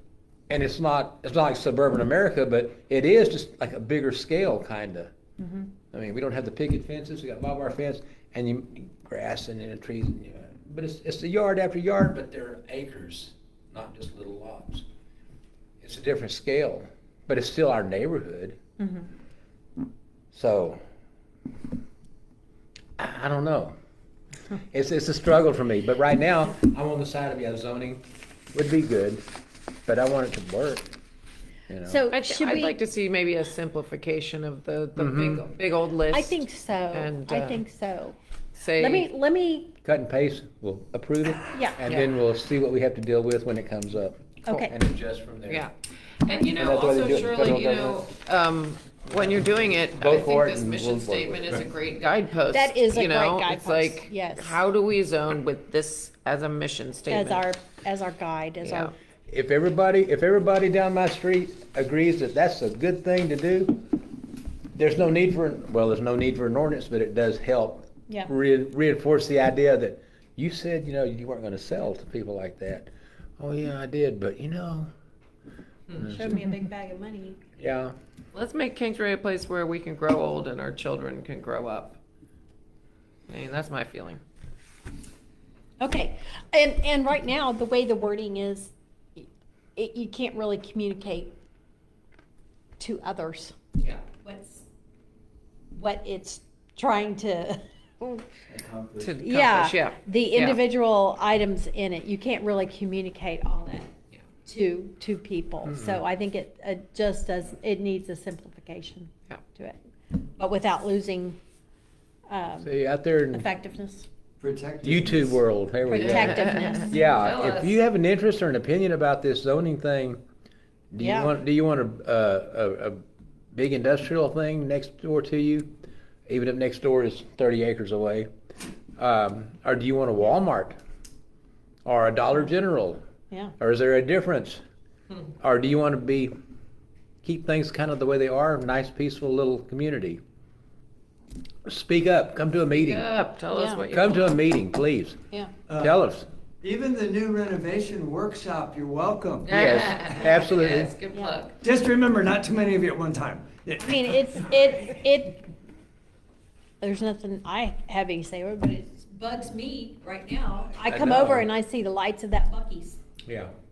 and it's not it's not like suburban America, but it is just like a bigger scale kind of. Mm-hmm. I mean, we don't have the picket fences. We got barbed wire fence and you, grass and, and trees. And, you know, but it's it's the yard after yard, but they're acres, not just little lots. It's a different scale, but it's still our neighborhood. Mm-hmm. So I, I don't know. It's it's a struggle for me, but right now I'm on the side of yeah, zoning would be good, but I want it to work. You know. So I th- should I'd we, like to see maybe a simplification of the, the Mm-hmm. big, big old list. I think so, and, I uh, think so. Say, Let me, let me, cut and paste, we'll approve it. Yeah. And Yeah. then we'll see what we have to deal with when it comes up. Okay. And adjust from there. yeah, and you And know, that's why they also do it in federal Shirley, you know, um, when you're doing it, I Vote for think it this and mission move forward. statement is a great guidepost. That is a you know? great guidepost, It's like, yes. How do we zone with this as a mission statement? as our, as our guide, as Yeah. our, If everybody, if everybody down my street agrees that that's a good thing to do, there's no need for, well, there's no need for an ordinance, but it does help. Yeah. rein- Reinforce the idea that you said, you know, you weren't gonna sell to people like that. Oh, yeah, I did, but you know, showed me a big bag of money. yeah, Let's make Kingsbury a place where we can grow old and our children can grow up. I mean, that's my feeling. Okay, and, and right now, the way the wording is, it, you can't really communicate to others Yeah. what's, what it's trying to, To accomplish, yeah. yeah. The Yeah. individual items in it, you can't really communicate all that Yeah. to, to people. Mm-hmm. So I think it, it just does, it needs a simplification Yeah. to it, but without losing, um, see, out there in effectiveness, Protect. YouTube world, there we go. protectiveness. Tell Yeah, if us. you have an interest or an opinion about this zoning thing, do you Yeah. want, do you want a, a, a, a big industrial thing next door to you? Even if next door is thirty acres away, um, or do you want a Walmart? Or a Dollar General? Yeah. Or is there a difference? Hmm. Or do you want to be, keep things kind of the way they are, nice, peaceful little community? Speak up, come to a meeting, Up, tell Yeah. us what you. come to a meeting, please, Yeah. Uh, tell us. Even the new renovation workshop, you're welcome. Yes, absolutely. Yes, good plug. Just remember, not too many of you at one time. Yeah. I mean, it's, it, it, there's nothing I have any say over, but it bugs me right now. I I come know. over and I see the lights of that Bucky's, Yeah.